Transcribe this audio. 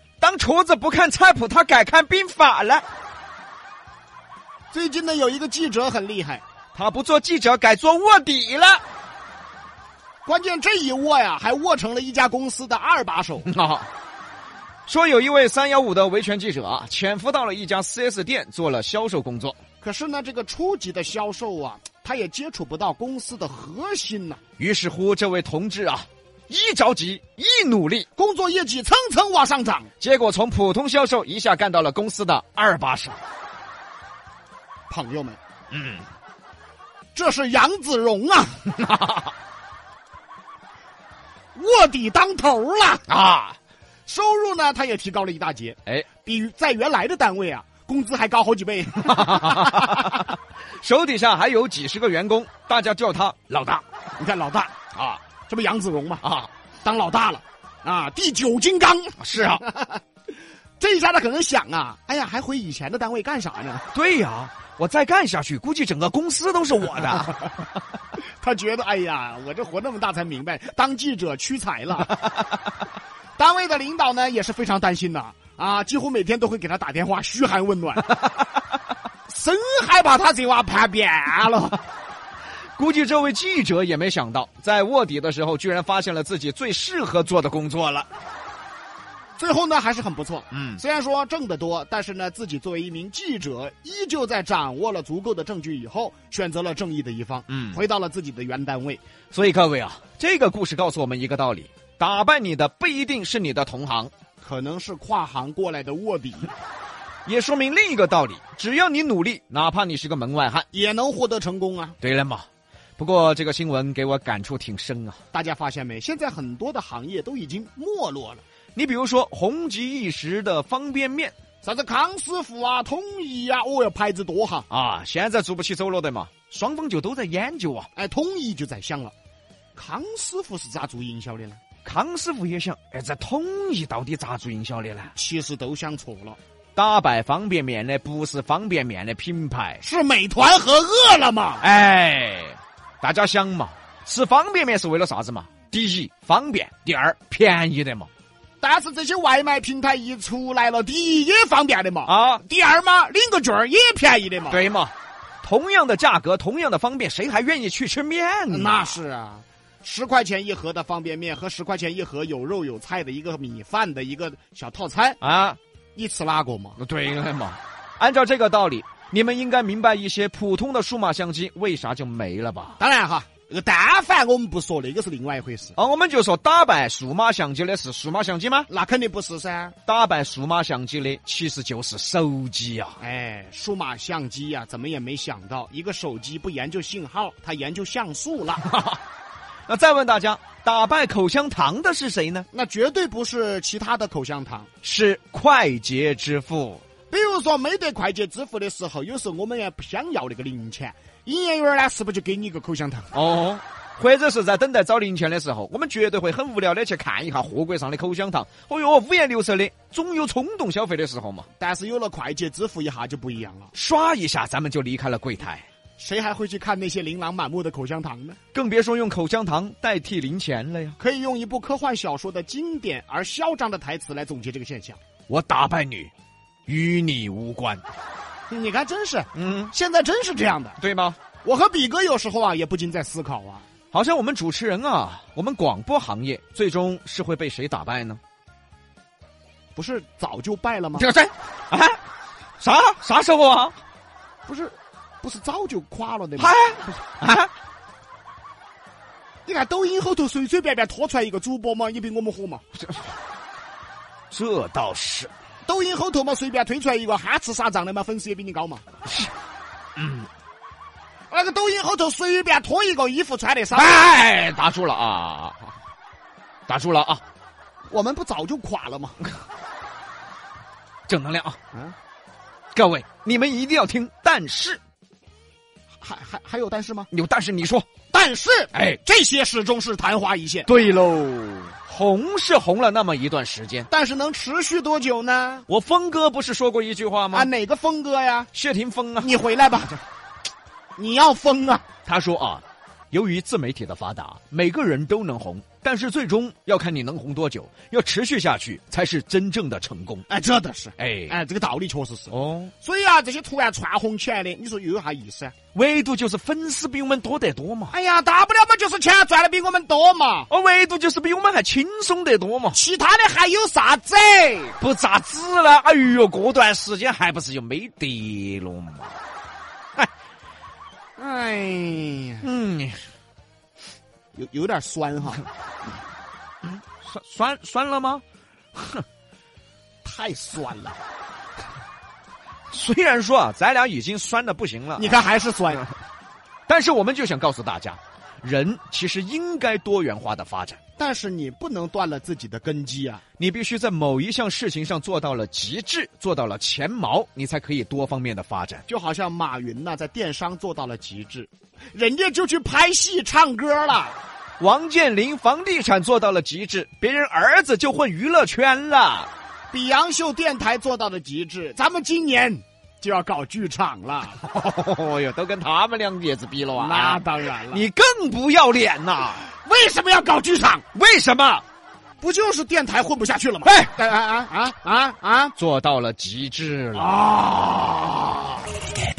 当厨子不看菜谱，他改看兵法了。最近呢，有一个记者很厉害，他不做记者，改做卧底了。 关键这一握呀，还握成了一家公司的二把手。啊，说有一位三幺五的维权记者啊，潜伏到了一家 4S 店做了销售工作。可是呢，这个初级的销售啊，他也接触不到公司的核心呐、于是乎，这位同志啊，一着急，一努力，工作业绩蹭蹭往上涨。结果从普通销售一下干到了公司的二把手。朋友们，嗯，这是杨子荣啊，卧底当头了。啊，收入呢，他也提高了一大截，哎，比在原来的单位啊，工资还高好几倍。手底下还有几十个员工，大家叫他 老大你看老大，啊这不杨子荣吗？啊，当老大了啊，第九金刚。是啊， 这一下他可能想啊，哎呀，还回以前的单位干啥呢？ 对呀、我再干下去，估计整个公司都是我 的。他觉得，哎呀，我这活那么大才明白，当记者屈才 了。单位的领导呢也是非常担心呐，啊，几乎每天都会给他打电话嘘寒 问暖，生害怕他这娃叛变了。估计这位记者也没想到，在卧底的时候，居然发现了自己最适合做的工作了。最后呢还是很不错，嗯，虽然说挣得多，但是呢自己作为一名记者，依旧在掌握了足够的证据以后，选择了正义的一方，嗯回到了自己的原单位。所以各位啊，这个故事告诉我们一个道理：打败你的不一定是你的同行，可能是跨行过来的卧底，也说明另一个道理：只要你努力，哪怕你是个门外汉。也能获得成功啊！对了嘛，不过这个新闻给我感触挺深啊。大家发现没？现在很多的行业都已经没落了，你比如说红极一时的方便面啥子康师傅啊、统一啊，哦哟，牌子多哈！啊，现在做不起走了的嘛，双方就都在研究啊。哎，统一就在想了，康师傅是咋做营销的呢？康师傅也想，哎，这统一到底咋做营销的呢？其实都想错了，打败方便面的不是方便面的品牌，是美团和饿了么。哎，大家想嘛，吃方便面是为了啥子嘛？第一方便，第二便宜的嘛。但是这些外卖平台一出来了，第一也方便的嘛，啊，第二嘛领个券儿也便宜的嘛。，对嘛，同样的价格，同样的方便，谁还愿意去吃面呢？那是啊。十块钱一盒的方便面和十块钱一盒有肉有菜的一个米饭的一个小套餐，啊，你吃哪个嘛？对了嘛，按照这个道理，你们应该明白一些普通的数码相机为啥就没了吧？当然哈，那个但凡我们不说，那个是另外一回事。啊，我们就说打败数码相机的是数码相机吗？那肯定不是噻，打败数码相机的其实就是手机啊呀、哎，数码相机呀、怎么也没想到，一个手机不研究信号，它研究像素了。 那再问大家，打败口香糖的是谁呢？那绝对不是其他的口香糖。是快捷支付。比如说，没得快捷支付的时候，有时候我们也不想要那个零钱，营业员呢是不是就给你一个口香糖？哦，或者是在等待找零钱的时候，我们绝对会很无聊的去看一下货柜上的口香糖。哦哟，五颜六色的，总有冲动消费的时候嘛。但是有了快捷支付，一下就不一样了，刷一下，咱们就离开了柜台，谁还会去看那些琳琅满目的口香糖呢？更别说用口香糖代替零钱了呀。可以用一部科幻小说的经典而嚣张的台词来总结这个现象。我打败你，与你无关。你看，真是嗯，现在真是这样的。对吗？我和比哥有时候啊，也不禁在思考啊，好像我们主持人啊，我们广播行业最终是会被谁打败呢？不是早就败了吗？这谁？哎，啥啥时候啊？不是，不是早就垮了的吗嗨？啊！你看抖音后头随随便便拖出来一个主播嘛，也比我们火嘛。这倒是，抖音后头嘛，随便推出来一个哈吃啥仗的嘛，粉丝也比你高嘛。嗯那个抖音后头随便拖一个衣服穿的啥，哎，打住了啊！打住了啊！我们不早就垮了吗？正能量啊！啊，各位，你们一定要听。但是还还还有但是吗？有但是，你说，但是，哎哎，这些始终是昙花一现。对喽，红是红了那么一段时间。但是能持续多久呢？我峰哥不是说过一句话吗？啊，哪个峰哥呀？谢霆锋啊，你回来吧，你要疯啊！他说啊，由于自媒体的发达，每个人都能红，但是最终要看你能红多久，要持续下去才是真正的成功。哎，这倒是，哎，哎，这个道理确实是。哦，所以啊，这些突然窜红起来的，你说又有啥意思啊？唯独就是粉丝比我们多得多嘛，哎呀，大不了嘛，就是钱赚的比我们多嘛，哦，唯独就是比我们还轻松得多嘛，其他的还有啥子？不咋子了。哎呦，过段时间还不是就没得了嘛。哎呀，嗯，有有点酸 哈，酸酸酸了吗？太酸了。虽然说啊，咱俩已经酸的不行了，你看还是酸，但是我们就想告诉大家，人其实应该多元化的发展。 但是你不能断了自己的根基啊。你必须在某一项事情上做到了极致，做到了前茅，你才可以多方面的发展。就好像马云呐、在电商做到了极致，人家就去拍戏、唱歌了。王健林房地产做到了极致，别人儿子就混娱乐圈 了。比杨秀电台做到的极致，咱们今年就要搞剧场了。 哦哟，都跟他们两爷子比了啊那！当然了，你更不要脸呐、为什么要搞剧场？为什么？不就是电台混不下去了吗？哎，哎啊啊啊啊做到了极致啊！了。啊